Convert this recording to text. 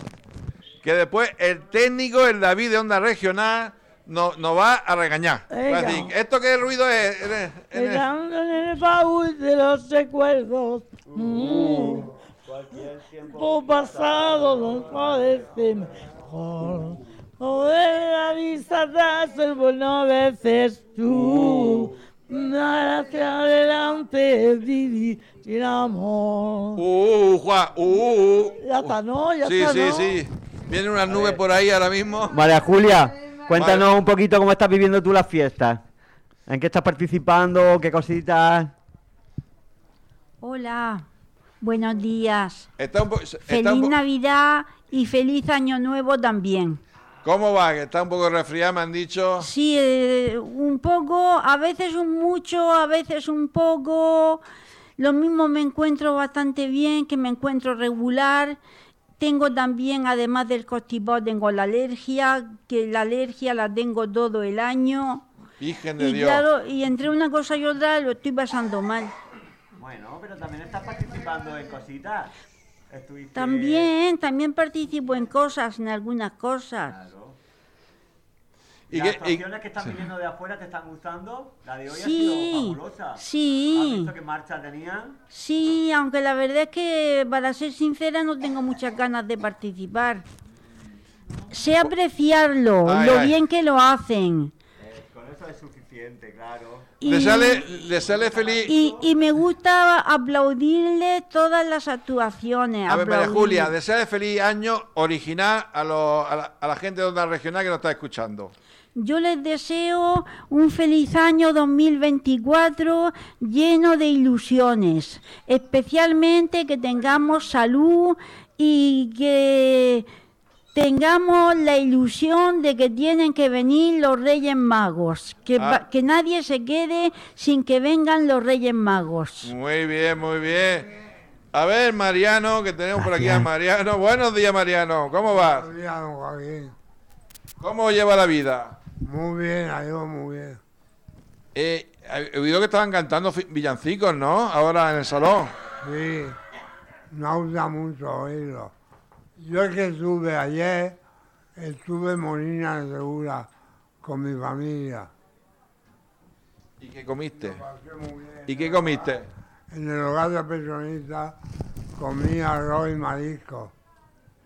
Que después el técnico, el David de Onda Regional, nos no va a regañar. Va a Venga. decir, ¿esto qué ruido es? Eh, Me eh, dan en el baúl de los recuerdos. Mm. Cualquier tiempo. Tiempo pasado no parece mejor. Mover la vista atrás el bueno veces tú. Nada hacia adelante vivir sin amor. Uh, Juan, uh, uh. Ya está, ¿no? Ya Sí, está, sí, ¿no? sí. Vienen unas nubes por ahí ahora mismo. María Julia, Cuéntanos un poquito cómo estás viviendo tú las fiestas. ¿En qué estás participando? ¿Qué cositas? Hola, buenos días. Está un po- está Feliz un po- Navidad y feliz Año Nuevo también. ¿Cómo va? Que está un poco resfriada, me han dicho. Sí, eh, un poco, a veces un mucho, a veces un poco. Lo mismo me encuentro bastante bien, que me encuentro regular. Tengo también, además del constipado, tengo la alergia, que la alergia la tengo todo el año. Virgen de Y Dios. claro, y entre una cosa y otra lo estoy pasando mal. Bueno, pero también estás participando en cositas. Estuviste... También, también participo en cosas, en algunas cosas. ¿Y Las qué- y- canciones que están viniendo de afuera te están gustando. La de hoy ha Sí, sido fabulosa. ¿Has sí, visto qué marcha tenían? sí, aunque la verdad es que, para ser sincera, no tengo muchas ganas de participar. Sé apreciarlo, Ay, lo ay. bien que lo hacen. Eh, con eso es suficiente, claro. Y, le, sale, le sale feliz. y, y me gusta aplaudirle todas las actuaciones. a ver, María aplaudirle. Julia, desearle feliz año original a, los- a, la, a la gente de Onda Regional que nos está escuchando. Yo les deseo un feliz año 2024 lleno de ilusiones, especialmente que tengamos salud y que tengamos la ilusión de que tienen que venir los Reyes Magos, que, Ah. va- que nadie se quede sin que vengan los Reyes Magos. Muy bien, muy bien. A ver, Mariano, que tenemos por aquí a Mariano. Buenos días, Mariano. ¿Cómo vas? Buenos días, don Joaquín. ¿Cómo lleva la vida? Muy bien, adiós, muy bien. Eh, he oído que estaban cantando fi- villancicos, ¿no? Ahora en el salón. Sí, me gusta mucho oírlo. Yo es que estuve ayer, estuve en Molina de Segura con mi familia. ¿Y qué comiste? Pasé muy bien. ¿Y qué comiste? En el hogar de pensionistas comí arroz y marisco,